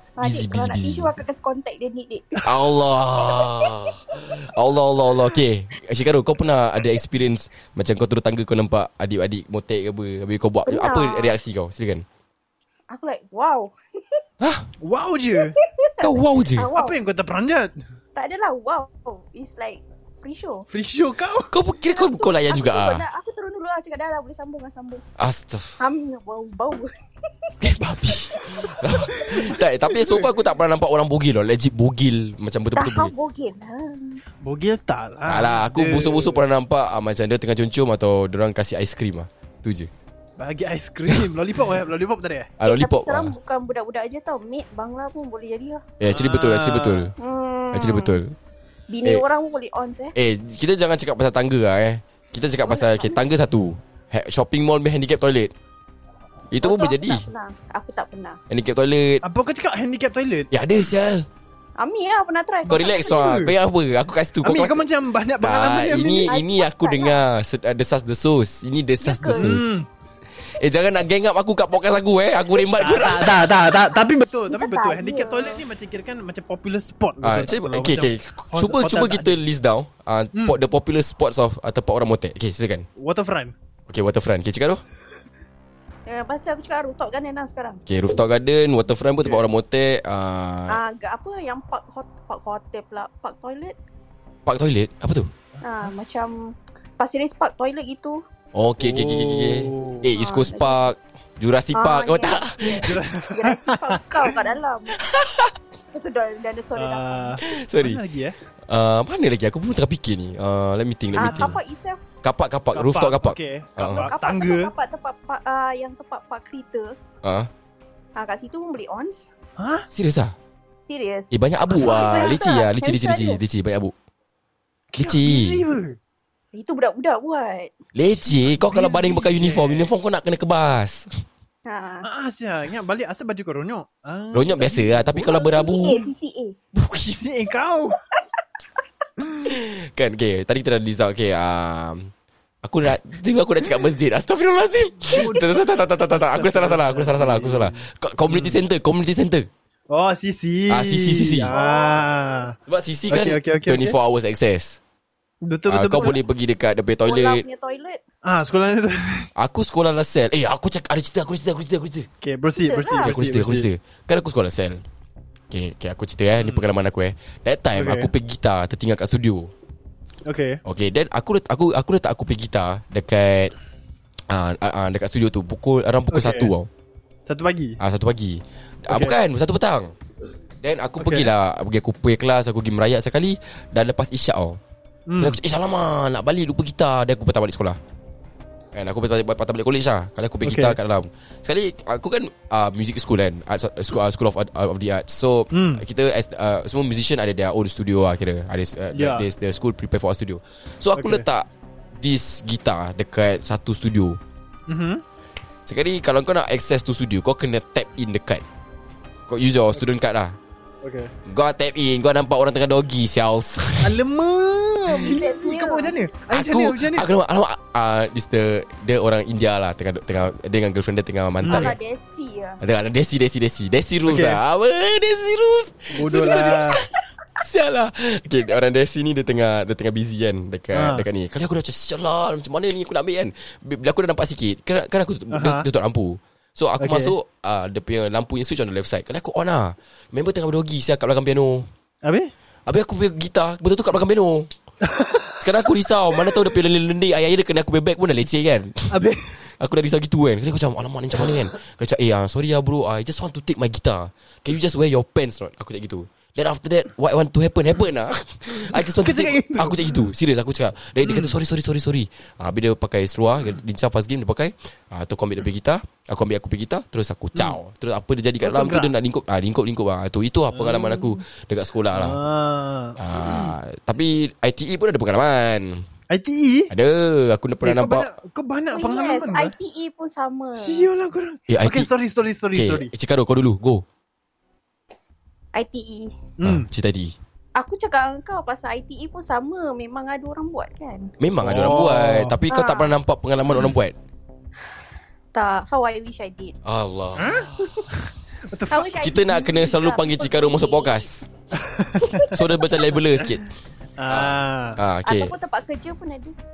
Ah, Busy, dek, kalau busy, nak busy. issue akan kasi contact dia ni dek. Allah Allah Allah Allah Okay Shikaru kau pernah ada experience Macam kau turun tangga Kau nampak adik-adik motek ke apa Habis kau buat Pernah. Apa reaksi kau Silakan Aku like, wow. Wow je Kau wow je Ah, wow. Apa yang kau terperanjat Tak adalah wow. It's like free show. Free show kau Kau kira Eh, kau, kau layan Aku juga pun ah. nak- Aku turun dulu lah Cakap dah lah Boleh sambung lah sambung Astaghfirullah Ham bau bau Eh, babi tak, eh, Tapi so far aku tak pernah nampak orang bogil loh Legit bogil Macam Dah betul-betul ham bogil bogel ha. Bogil tak lah Tak lah Aku Dia busuk-busuk pernah nampak ah, Macam dia tengah cuncum Atau orang kasih aiskrim ah. Tu je Bagi aiskrim Lollipop eh Lollipop tak ada eh ah, Lollipop Tapi sekarang ah. bukan budak-budak je tau Mate bangla pun boleh jadi lah Eh, actually betul Actually betul hmm. Actually betul Eh. Bini orang pun boleh ons eh Eh kita jangan cakap pasal tangga lah eh Kita cakap pasal okay, Tangga satu Ha- Shopping mall punya handicap toilet Itu Kau pun tahu boleh jadi Aku tak pernah Aku tak pernah Handicap toilet Apa kau cakap handicap toilet Ya ada sial Ami lah pernah try Kau relax lah Apa? Kau yang apa Aku kat situ Ami kelakar- kau macam banyak pengalaman Tak, yang ini ni. ini aku Pasal dengar se- uh, desas desus. Ini desas Ya ke? desus. Hmm. Eh jangan nak gang up aku kat podcast aku eh. Aku rembat Tak, tak, korang. tak, tak, tak, Tapi betul, tapi betul. tak Handicap ada. toilet ni macam kira kan macam popular spot. Ah, betul tak? cuba, Kalau okay, macam okay. hotel- Cuba hotel cuba tak kita ada. list down uh, Hmm. the popular spots of uh, tempat orang motek. Okay, silakan. Waterfront. Okay, waterfront. Okay, cakap tu. Eh, pasal aku cakap rooftop garden lah sekarang. Okay, rooftop garden, waterfront pun tempat orang motek. Uh, Ah, uh, apa yang park hot, park hotel pula, park toilet. park toilet. Apa tu? Ah, macam Pasir Ris park toilet gitu. Oh, okay, okay, okay, okay, okay. Oh. Eh, East Coast Ah, Park. Jurassic Ah, Park. Oh, yeah. tak. Jurassic Park kau kat dalam. Itu tu dan dinosaur dia datang. Ah, Sorry. mana lagi eh? Uh, mana lagi? Aku pun tengah fikir ni. Uh, let me think, let Ah, me uh, think. kapak itself. Kapak, kapak. Rooftop kapak. Okay. Ah. Kapak, Kapak, tangga. Kapak tempat park, ah, yang tempat park kereta. Ah, Ah, kat situ pun boleh ons. Hah? serius ah? Serius. Eh, banyak abu ah. Ah, Leci tak. ah. Leci, leci, leci. Cancel Leci, banyak abu. Busy Leci. ke? Itu budak-budak buat. Leci. Kau kalau Busy baring pakai je. uniform, uniform kau nak kena kebas. Ha. Ah, siap. Ingat balik asal baju kau ronyok. Ah, Ronyok biasa lah. Tapi kalau CCA, berabu, CCA. Busy eh, kau. Kan okay Tadi kita dah list out Okay um, Aku nak Tiba aku nak cakap masjid Astaghfirullahalazim Tak tak tak tak tak tak tak tak Aku salah salah Aku salah salah Aku salah Co- Community Hmm. center Community center Oh, CC. Ah, CC. Ah. Sebab CC kan Okay, okay, okay, 24 hours access Betul, Ah, betul, Kau betul. boleh pergi dekat Depan Sekolah toilet punya toilet. Ah, sekolah ni tu. Aku sekolah lah sel Eh aku cakap Ada cerita Aku cerita Aku cerita Aku cerita Okay, proceed, Betul proceed, lah. Aku proceed. cerita Aku cerita Kan aku sekolah sel Okay, okay aku cerita eh Hmm. Ni pengalaman aku eh That time Okay. aku pergi gitar Tertinggal kat studio Okay. Okay then aku letak, aku aku letak aku pergi gitar dekat ah uh, uh, dekat studio tu pukul around pukul Okay. 1 tau. Satu pagi. Ah satu pagi. Ah Okay. bukan, satu petang. Then aku Okay. pergilah, pergi aku pergi kelas, aku pergi merayap sekali dan lepas isyak tau. Hmm. Hmm. Aku cakap, "Eh, lama nak balik lupa gitar." Then aku patah balik sekolah. Kan aku patah, patah balik college lah Kali aku pergi Okay. okay. gitar kat dalam Sekali aku kan uh, Music school kan Arts, uh, school, uh, school of, Art- of the Arts So Hmm. hmm. Kita as, uh, Semua musician ada their own studio lah kira Ada uh, Yeah. yeah. the, the school prepare for our studio So aku Okay. okay. letak This gitar Dekat satu studio Mhm. Sekali kalau kau nak access to studio Kau kena tap in dekat Kau use your student card lah Okay. Kau tap in Kau nampak orang tengah dogi Sials Alamak, busy Busy kau kau buat macam mana? Ah, Macam Eh. Aku mana, macam mana? Aku nampak Alamak uh, This the Dia orang India lah Tengah tengah Dia dengan girlfriend dia Tengah mantap Alah, kan desi lah. Tengah ada Desi Desi Desi Desi rules Okay. lah Apa Desi rules Bodoh lah. Sial lah Okay orang Desi ni Dia tengah Dia tengah busy kan Dekat Ah. dekat ni Kali aku dah macam Sial lah Macam mana ni aku nak ambil kan Bila aku dah nampak sikit Kan, kan aku tutup, Aha. dia, tutup lampu So Okay. aku okay. masuk uh, Dia punya lampu yang switch On the left side Kali aku on lah Member tengah berdogi Sial kat belakang piano Habis? Habis aku punya gitar Betul tu kat belakang piano Sekarang aku risau Mana tahu dia punya lendir Ayah-ayah dia kena aku punya bag pun dah leceh kan Habis? Aku dah risau gitu kan Kali aku macam Alamak ni macam mana kan Aku cakap Eh ah, sorry lah bro I just want to take my guitar Can you just wear your pants not Aku cakap gitu Then after that What I want to happen Happen lah I just want to Kau cakap take gitu? Hmm. Aku cakap gitu Serius aku cakap Then dia kata sorry sorry sorry sorry ah, Habis dia pakai seluar Lincah fast game dia pakai ah, Terus aku ambil dia punya gitar Aku ambil aku punya gitar Terus aku Hmm. caw Terus apa dia jadi kat Kau dalam tu tenggerak. Dia nak lingkup ah, Lingkup-lingkup lah tu, Itu lah pengalaman aku Dekat sekolah lah Hmm. Ah. Ah, tapi ITE pun ada pengalaman. Ah. ITE? Ada, aku dah E? pernah Eh, kau nampak. banyak- Kau banyak Oh, pengalaman lah. yes, ITE pun sama. Sial lah korang. Eh, Okay, ITE story, story, story, Okay, story. eh, Cikaro kau dulu, go. ITE. Hmm. Hmm. Ha, cerita ITE. E. Aku cakap dengan kau pasal ITE pun sama. Memang ada orang buat kan? Memang ada Oh. orang buat, tapi kau Ah. tak pernah nampak pengalaman orang buat. Tak. How I wish I did. Allah. Hmm. What the How fuck? wish I Kita did. nak kena selalu Ah, panggil because Cikaro masuk ITE. podcast. so dia macam leveler sikit. Ah. Ah, okay. Ataupun tempat kerja pun ada.